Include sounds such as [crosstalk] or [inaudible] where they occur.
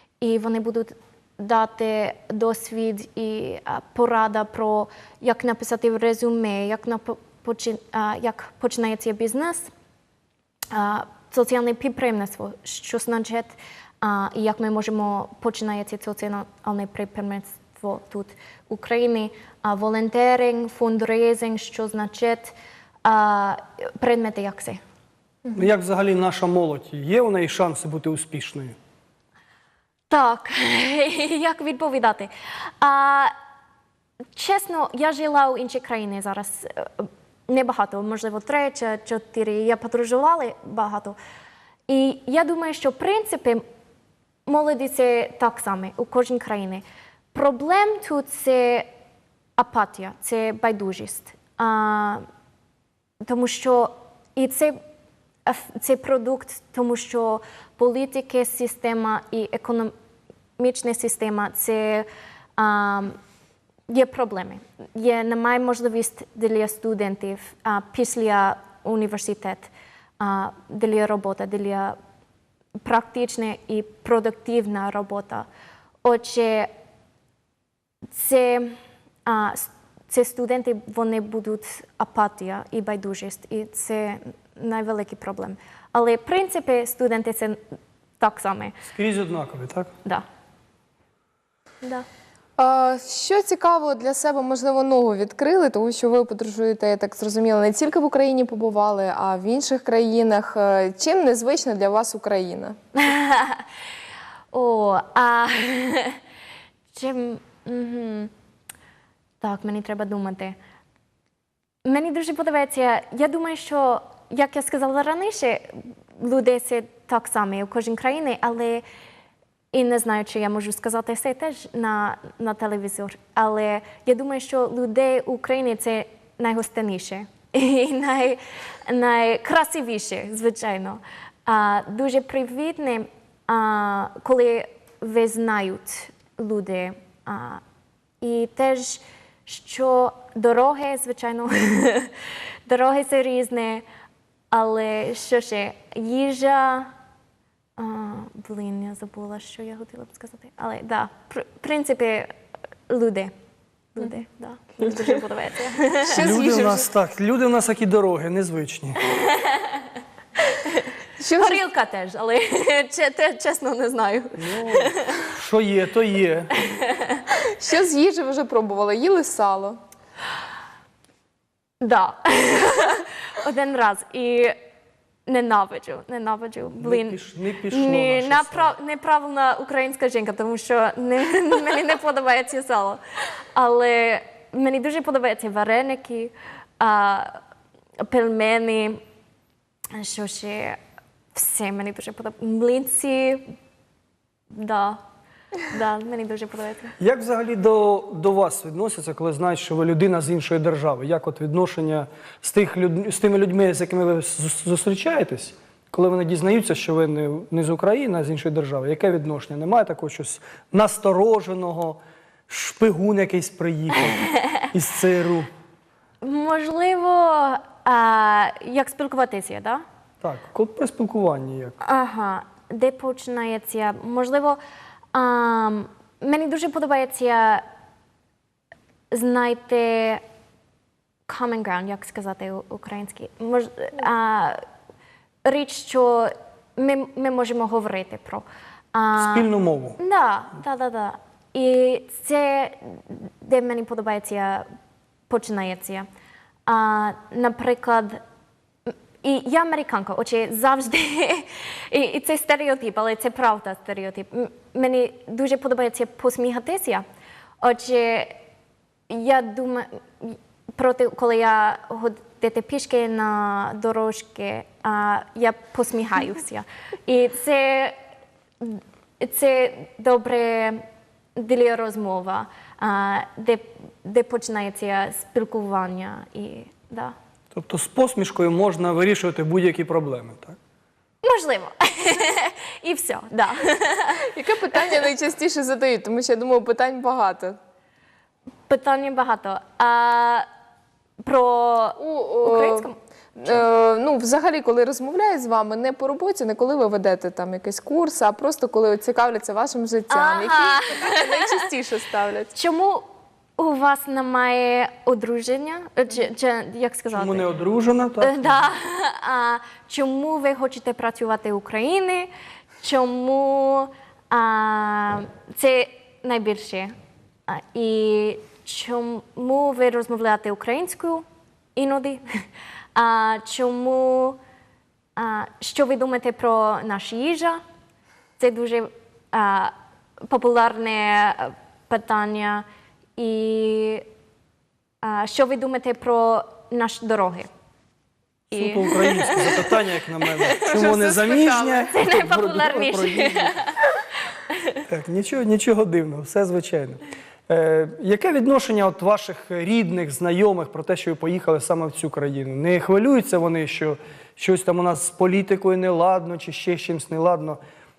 І вони будуть дати досвід і порада про як написати резюме, як як починається бізнес, соціальне підприємництво, що значить, і як ми можемо починати соціальне підприємництво. тут в Україні, волонтеринг, фундрейзинг, що значить предмети як це. Ну, Як взагалі наша молодь? Є у неї шанси бути успішною? Так, [laughs] як відповідати? А, чесно, я жила у іншій країні зараз. е, Небагато, можливо, три чи чотири. Я подорожувала багато. І я думаю, що в принципі молоді це так само у кожній країні. Проблем тут це апатія, це байдужість. А, тому що і це, еф- це продукт, тому що політики, система і економічна система це а, є проблеми. Є немає можливість для студентів а, після університету для роботи, для практична і продуктивна робота. Отже, це, а, це студенти, вони будуть апатія і байдужість, і це найвеликий проблем. Але в принципі студенти це так само. Скрізь однакові, так? Да. Да. А, що цікаво для себе, можливо, нового відкрили, тому що ви подорожуєте, я так зрозуміла, не тільки в Україні побували, а в інших країнах. Е, Чим незвична для вас Україна? [laughs] О, а [laughs] чим. Так, мені треба думати. Мені дуже подобається. Я думаю, що, як я сказала раніше, люди це так само у кожній країні, але і не знаю, чи я можу сказати це теж на, на телевізор. Але я думаю, що людей в Україні це найгостинніше [laughs] і най, найкрасивіше, звичайно. А, дуже привітне, а, коли ви знають люди. А, і теж, що дороги, звичайно, [laughs] дороги це різне, але що ще? Їжа. А, блін, я забула, що я хотіла б сказати. Але да, в принципі, люди. Люди, да. Мені дуже подобається. [laughs] Що з Люди їжі у нас так, люди у нас як і дороги, незвичні. Що вже Горілка теж, але [laughs] че- те- чесно не знаю. Що є, то є. Що з їжі ви вже пробували? Їли сало? Да. Один раз. І ненавиджу, ненавиджу. Блін. Не, піш, не пішло Ні, наше направ- неправильна українська жінка, тому що не, [laughs] мені не подобається сало. Але мені дуже подобаються вареники, а, пельмені, що ще все мені дуже подобається. Млинці. Да. Да, мені дуже подобається. Як взагалі до, до вас відносяться, коли знають, що ви людина з іншої держави? Як от відношення з, тих люд... з тими людьми, з якими ви зустрічаєтесь, коли вони дізнаються, що ви не, не з України, а з іншої держави? Яке відношення? Немає такого щось настороженого, шпигун якийсь приїхав [laughs] із ЦРУ? Можливо, а, як спілкуватися, да? Так, коли при спілкуванні як? Ага, де починається? Можливо, а, мені дуже подобається знайти common ground, як сказати у- українській. Мож, а, річ, що ми, ми можемо говорити про. А, Спільну мову. Да, да, да, да. І це, де мені подобається, починається. А, наприклад, і я американка, отже, завжди, [laughs] і, і це стереотип, але це правда стереотип. Мені дуже подобається посміхатися. Отже, я думаю, проти, коли я ходити пішки на дорожки, а, я посміхаюся. І це це добре для розмова, де, де починається спілкування. І, да. Тобто з посмішкою можна вирішувати будь-які проблеми, так? Можливо. [laughs] І все, да. Яке питання найчастіше задають? Тому що я думаю, питань багато. Питань багато. А, про українському? Е, ну, взагалі, коли розмовляють з вами, не по роботі, не коли ви ведете там якийсь курс, а просто коли цікавляться вашим життям. Ага. Які питання найчастіше ставлять? Чому у вас немає одруження? Е, Чи, чи як сказати? Чому не одружена, Е, так? Да. А, чому ви хочете працювати в Україні? Чому а, це найбільше А, І чому ви розмовляєте українською іноді? А, чому а, що ви думаєте про нашу їжа? Це дуже а, популярне е, питання. І а, що ви думаєте про наші дороги? І- Суто українське запитання, як на мене. Чому не заміжня? Це найпопулярніше. Так, нічого, нічого дивного, все звичайно. Е, яке відношення от ваших рідних, знайомих про те, що ви поїхали саме в цю країну? Не хвилюються вони, що щось там у нас з політикою не ладно, чи ще з чимось не ладно?